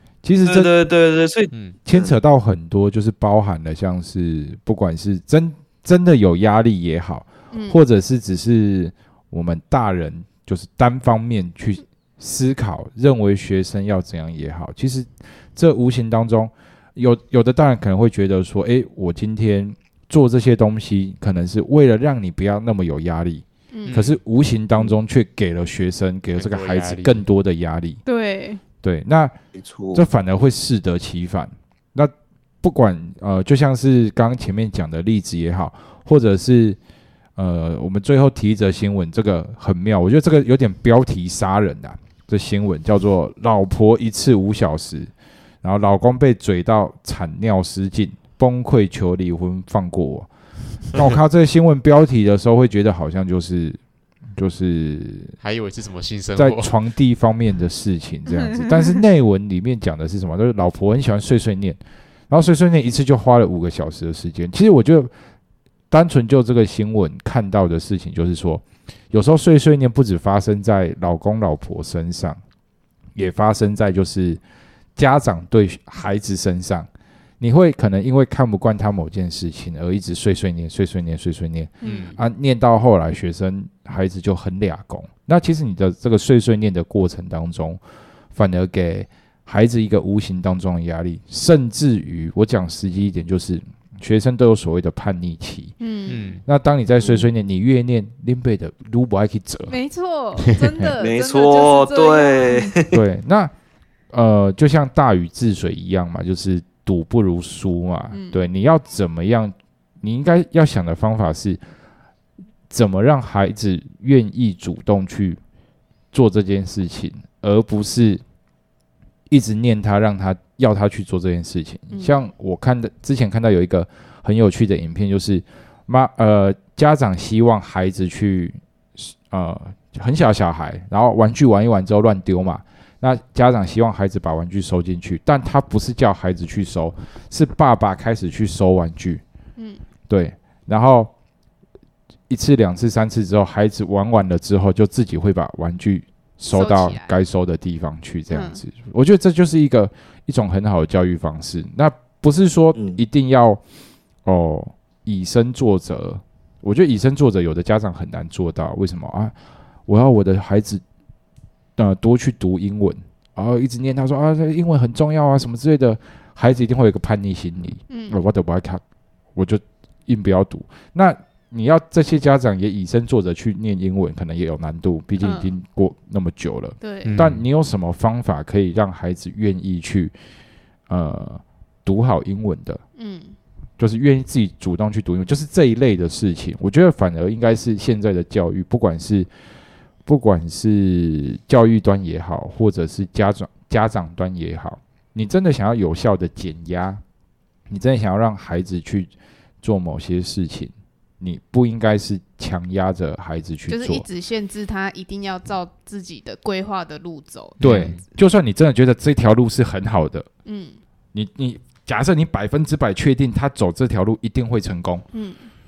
其实对对这对对对，所以嗯，牵扯到很多，就是包含了像是不管是真真的有压力也好，嗯，或者是只是我们大人就是单方面去思考，认为学生要怎样也好，其实这无形当中，有有的大人可能会觉得说，诶，我今天做这些东西，可能是为了让你不要那么有压力，嗯可是无形当中却给了学生，给了这个孩子更更多压力多的压力。对，对，那没错这反而会适得其反。那不管呃，就像是刚刚前面讲的例子也好，或者是呃，我们最后提一则新闻，这个很妙，我觉得这个有点标题杀人啊。这新闻叫做“老婆一次五小时”，然后老公被嘴到惨尿失禁，崩溃求离婚，放过我。那我看到这个新闻标题的时候，会觉得好像就是就是还以为是什么新生在活，嗯床地方面的事情这样子，但是内文里面讲的是什么？就是老婆很喜欢碎碎念，然后碎碎念一次就花了五个小时的时间。其实我觉得，单纯就这个新闻看到的事情，就是说，有时候碎碎念不止发生在老公老婆身上，也发生在就是家长对孩子身上。你会可能因为看不惯他某件事情而一直碎碎念、碎碎念、碎碎念，嗯嗯，啊，念到后来，学生孩子就很俩工。那其实你的这个碎碎念的过程当中，反而给孩子一个无形当中的压力，甚至于我讲实际一点，就是学生都有所谓的叛逆期。嗯，嗯，那当你在碎碎念，你越念林北的卢不爱去折，没错，真的，没错，呃真的就是这对样，，啊对，那呃，就像大禹治水一样嘛，就是赌不如输嘛。嗯对，你要怎么样？你应该要想的方法是，怎么让孩子愿意主动去做这件事情，而不是一直念他，让他要他去做这件事情。嗯像我看的之前看到有一个很有趣的影片，就是妈呃家长希望孩子去呃很小的小孩，然后玩具玩一玩之后乱丢嘛。那家长希望孩子把玩具收进去，但他不是叫孩子去收，是爸爸开始去收玩具。嗯，对，然后一次、两次、三次之后，孩子玩完了之后，就自己会把玩具收收到起来嗯该收的地方去，这样子。我觉得这就是一个一种很好的教育方式。那不是说嗯一定要、哦以身作则，我觉得以身作则有的家长很难做到。为什么啊？我要我的孩子呃多去读英文，然后一直念他说啊，这英文很重要啊，什么之类的，孩子一定会有一个叛逆心理。呃嗯，我都不爱看，我就硬不要读。那你要这些家长也以身作则去念英文，可能也有难度，毕竟已嗯经过那么久了。对，嗯但你有什么方法可以让孩子愿意去呃读好英文的？嗯，就是愿意自己主动去读英文，就是这一类的事情，我觉得反而应该是现在的教育，不管是不管是教育端也好，或者是家长家长端也好，你真的想要有效的减压，你真的想要让孩子去做某些事情，你不应该是强压着孩子去就是做一。直限制他一定要照自己的规划的路走，对，就算你真的觉得这条路是很好的，嗯你你假设你百分之百确定他走这条路一定会成功，嗯，